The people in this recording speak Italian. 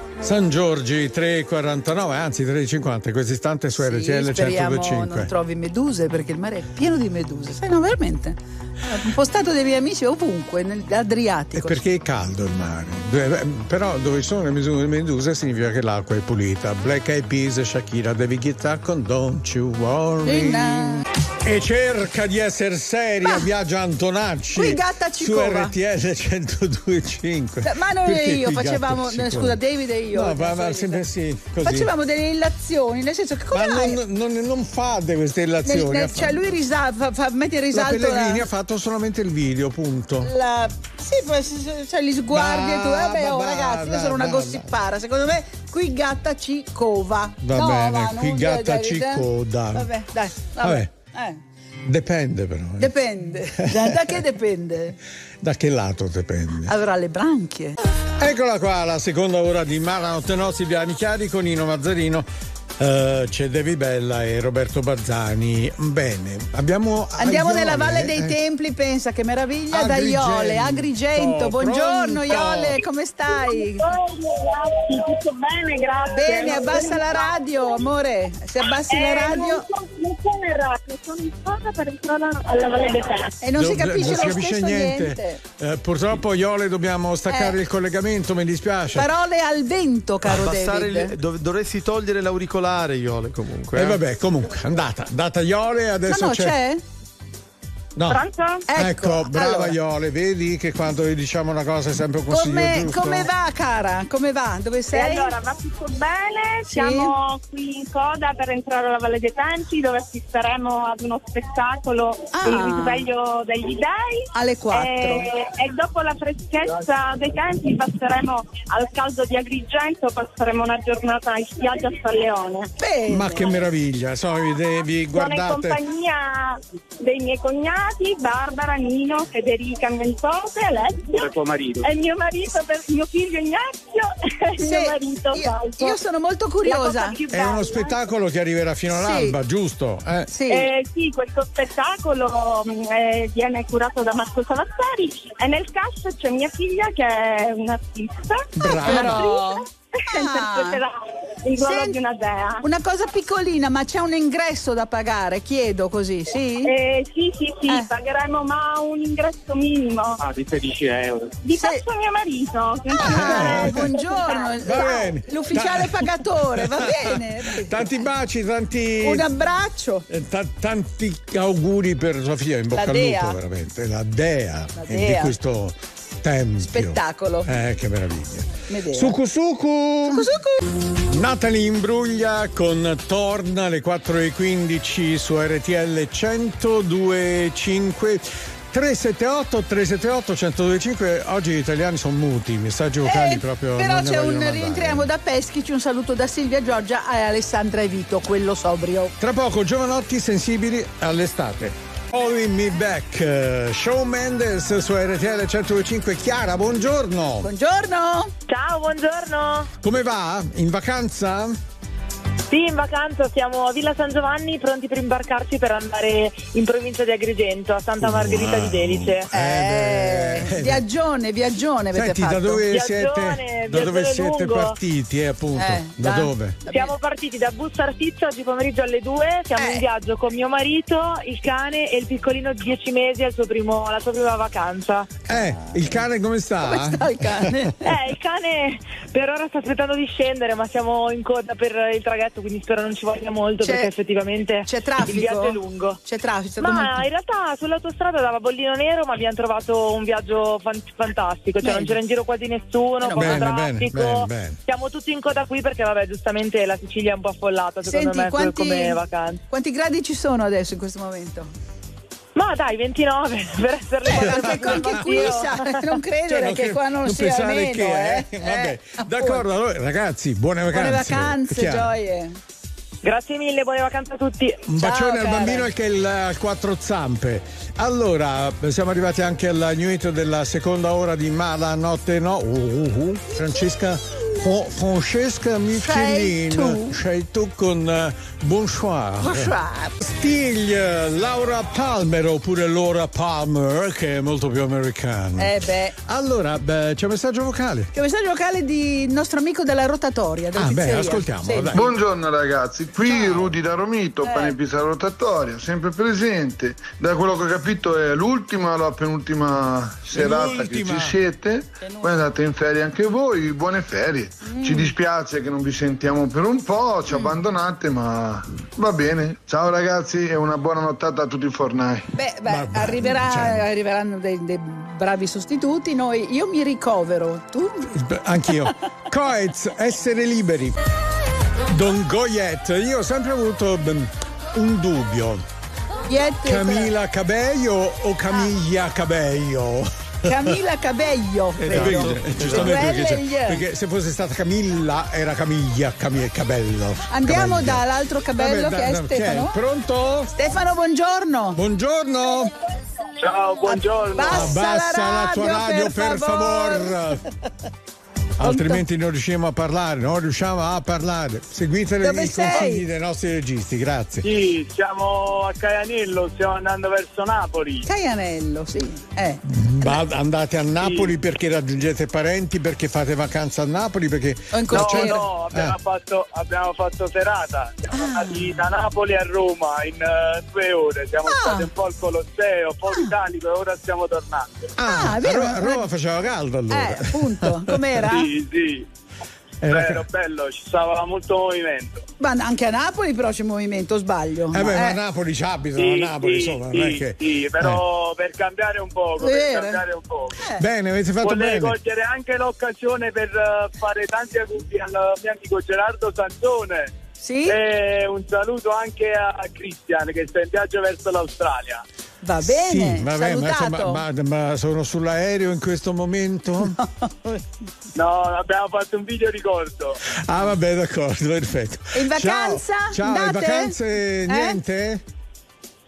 San Giorgi 349, anzi 350, in questo istante su Sì, RTL speriamo 1025. non trovi meduse perché il mare è pieno di meduse. Sai, no, veramente. Ho postato dei miei amici ovunque, È nell'Adriatico. perché è caldo il mare, Dove- eh, però dove ci sono le medu- meduse significa che l'acqua è pulita. Black Eyed Peas, Shakira, David Guetta con Don't You Worry. E cerca di essere seria, Viaggia Antonacci. qui Gatta ci Su cova. RTL 102.5. Ma noi Perché e io qui Gatta facevamo, ci no, cova? scusa, David e io. No, ma, non so ma io, sempre sì, così. Facevamo delle illazioni, nel senso che ma come mai? non, non, non fate queste nel- illazioni. nel- ha cioè fatto- lui risa- fa, fa- mette in la risalto Pellegrini la, ha fatto solamente il video, punto. la- sì, poi- cioè, gli sguardi e tu, Bah, vabbè, oh, bah, ragazzi, io bah, sono una bah, gossipara. Secondo me qui gatta ci cova. Va No, bene, va, qui non- gatta dai, ci dai. coda. Vabbè, dai, Vabbè. vabbè. Eh. Dipende però. eh. Dipende, da, da che dipende? da che lato dipende. Avrà le branchie. Eccola qua la seconda ora di Maranotte Nozzi Piani Chiari con Nino Mazzarino Eh, c'è Devi Bella e Roberto Barzani. Bene, abbiamo. Andiamo Aiole, nella Valle dei eh. Templi, pensa che meraviglia, Agrigento. da Iole, Agrigento, buongiorno Pronto? Iole, come stai? Tutto bene, grazie. Eh, Bene, abbassa la radio, amore, se abbassi la radio Non sono, non sono in radio, sono in strada per entrare alla Valle dei Templi. e non si Do- non capisce lo si capisce stesso niente. niente. Eh, purtroppo, Iole, dobbiamo staccare Eh. il collegamento, mi dispiace. Parole al vento, caro Abbassare David. il- dov- dovresti togliere l'auricolare, Iole, comunque. E eh. vabbè, comunque, andata. Andata Iole, No, adesso no, c'è. c'è? No. Pronto? Ecco, brava allora, Iole, vedi che quando gli diciamo una cosa è sempre un consiglio Come, giusto? come va, cara? Come va? Dove E sei? allora, va tutto bene, Sì. siamo qui in coda per entrare alla Valle dei Templi dove assisteremo ad uno spettacolo, Ah. il risveglio degli dei. Alle 4. E, e dopo la freschezza dei tempi passeremo al caldo di Agrigento, passeremo una giornata in spiaggia a San Leone. Bene. Ma che meraviglia, so, vi, de- vi Sono in guardate. compagnia dei miei cognati, Barbara, Nino, Federica, Mentose, Alessio. Del tuo marito. E mio marito, per- mio figlio Ignazio e Sì, mio marito io, Falco. io sono molto La curiosa. cosa più È uno bella. spettacolo che arriverà fino all'alba, giusto? Eh? Sì. Eh, sì, questo spettacolo mh, eh, viene curato da Marco Salassari e nel cast c'è mia figlia che è un'artista, Brava. un'attrice, Ah. che interpreterà il ruolo Sen- di una dea. Una cosa piccolina, ma c'è un ingresso da pagare, chiedo così, sì? Eh, sì, sì, sì, Eh. pagheremo ma un ingresso minimo. Ah, di 16 eh. euro. Di Se- faccio mio marito. Eh, che Ah, è- buongiorno, Eh, Eh, Va bene. l'ufficiale Ta- pagatore, va bene. Tanti baci, tanti. Un abbraccio. eh, ta- tanti auguri per Sofia, in bocca La al dea. lupo, veramente. La dea, La eh, di dea. questo tempio. Spettacolo. Eh, che meraviglia. Medea. Suku Suku. Suku. Natalie Imbruglia con Torna alle 4.15 su RTL 1025. 378 378 1025 oggi gli italiani sono muti, messaggi vocali Eh, proprio. però non ne c'è vogliono un mandare. rientriamo da Peschici, un saluto da Silvia Giorgia e Alessandra e Vito, quello sobrio. Tra poco giovanotti sensibili all'estate. Calling me back, eh, Shawn Mendes su RTL 1025. Chiara, buongiorno. Buongiorno. Ciao, buongiorno. Come va? In vacanza? Sì, in vacanza siamo a Villa San Giovanni, pronti per imbarcarci per andare in provincia di Agrigento, a Uh, Santa Margherita di Delice. Eh, Eh, beh. viaggione, viaggione avete Senti, fatto. da dove Viaggione, siete, da viaggione dove siete lungo. partiti, eh, appunto? Eh, da, da- dove? Siamo partiti da Bussartizio oggi pomeriggio alle 2, siamo Eh. in viaggio con mio marito, il cane e il piccolino di 10 mesi al suo primo- alla sua prima vacanza. Eh, il cane come sta? Come sta il cane? Eh, il cane per ora sta aspettando di scendere, ma siamo in coda per il traghetto, quindi spero non ci voglia molto C'è- perché effettivamente C'è traffico? il viaggio è lungo. C'è traffico? Ma Come- in realtà sull'autostrada dava bollino nero, ma abbiamo trovato un viaggio fan- fantastico. Cioè, Bene. non c'era in giro quasi nessuno, Bene, poco bene, traffico. bene, bene. Siamo tutti in coda qui perché, vabbè, giustamente la Sicilia è un po' affollata, secondo Senti, me, quanti- come vacanza. Quanti gradi ci sono adesso in questo momento? Ma dai, 29 per essere le Eh, vacanze perché al anche qui mattino. sa, non credere Cioè, che cre- qua non, sia pensare meno, che, eh. eh, Vabbè, Eh, appunto. d'accordo, allora, ragazzi, buone vacanze. Buone vacanze, Chiaro. gioie. Grazie mille, buone vacanze a tutti. Un Ciao, bacione al cara. bambino e che il- al quattro zampe. Allora, siamo arrivati anche al newito della seconda ora di Ma la notte no. Uh, uh, uh. Francesca Fo- Francesca Michelin. tu. Sei tu con eh, Bonsoir. Oh, Bonsoir. Stigl, Laura Palmer oppure Laura Palmer, che è molto più americana. Eh beh. Allora, beh, c'è un messaggio vocale. C'è un messaggio vocale di nostro amico della rotatoria. della Ah, beh, pizzeria. ascoltiamolo, Sì. dai. Buongiorno ragazzi, qui Rudy da Romito, Eh. pane pizza rotatoria, sempre presente. Da quello che ho capito è l'ultima, la penultima serata che Penultima. ci siete. Poi andate in ferie anche voi, buone ferie. Mm. Ci dispiace che non vi sentiamo per un po', ci abbandonate, ma va bene. Ciao ragazzi e una buona nottata a tutti i fornai. Beh, beh, Ma- ma- arriverà- cioè- arriveranno dei, dei bravi sostituti. Noi, io mi ricovero, tu? Beh, Anch'io. Coez, essere liberi. Don Goyet, io ho sempre avuto beh, un dubbio. Iette- Camila Cabello o Camiglia Cabello? Esatto. Camilla Ah. Cabello. credo. Capito? Giustamente Quelle perché, c'è- gli- perché se fosse stata Camilla era Camiglia Cami- Cabello. Andiamo Cabello. dall'altro Cabello Vabbè, da- che è da- chi Stefano. Pronto? Stefano, buongiorno. Buongiorno. Ciao, buongiorno. Basta. Abbassa la Abbassa la, tua radio, radio per per favor. favore. altrimenti non riusciamo a parlare, non riusciamo a parlare. Seguite le- Dove i sei? consigli dei nostri registi, grazie. Sì, siamo a Caianello, stiamo andando verso Napoli. Caianello, sì. Eh. Ma andate a Napoli perché raggiungete parenti, perché fate vacanza a Napoli, perché O in No, crociera. no, abbiamo, Ah. fatto, abbiamo fatto serata. Siamo Ah. andati da Napoli a Roma in eh, due ore. Siamo Ah. stati un po' al Colosseo, un po' l'Italico e ora stiamo tornando. Ah, a vero? Ro- a Roma faceva caldo allora. Eh, appunto, com'era? Sì, sì. Era ca- Bello, bello, ci stava molto movimento. Ma anche a Napoli però c'è movimento, sbaglio. Eh beh, ma a Eh, Napoli ci abitano, Sì, a Napoli, sì, insomma, sì, non è che... sì, però per cambiare un poco, per Vero. cambiare un poco. eh. Eh. Bene, avete fatto Vorrei bene. cogliere anche l'occasione per eh, fare tanti auguri al mio amico Gerardo Santone. Sì? E un saluto anche a Christian che sta in viaggio verso l'Australia. Va bene, Sì, va bene, ma, salutato. insomma, ma- ma sono sull'aereo in questo momento? No, abbiamo fatto un video ricordo. Ah, vabbè, d'accordo, perfetto. Ciao, In vacanza? Ciao, in Andate? vacanze Eh? niente?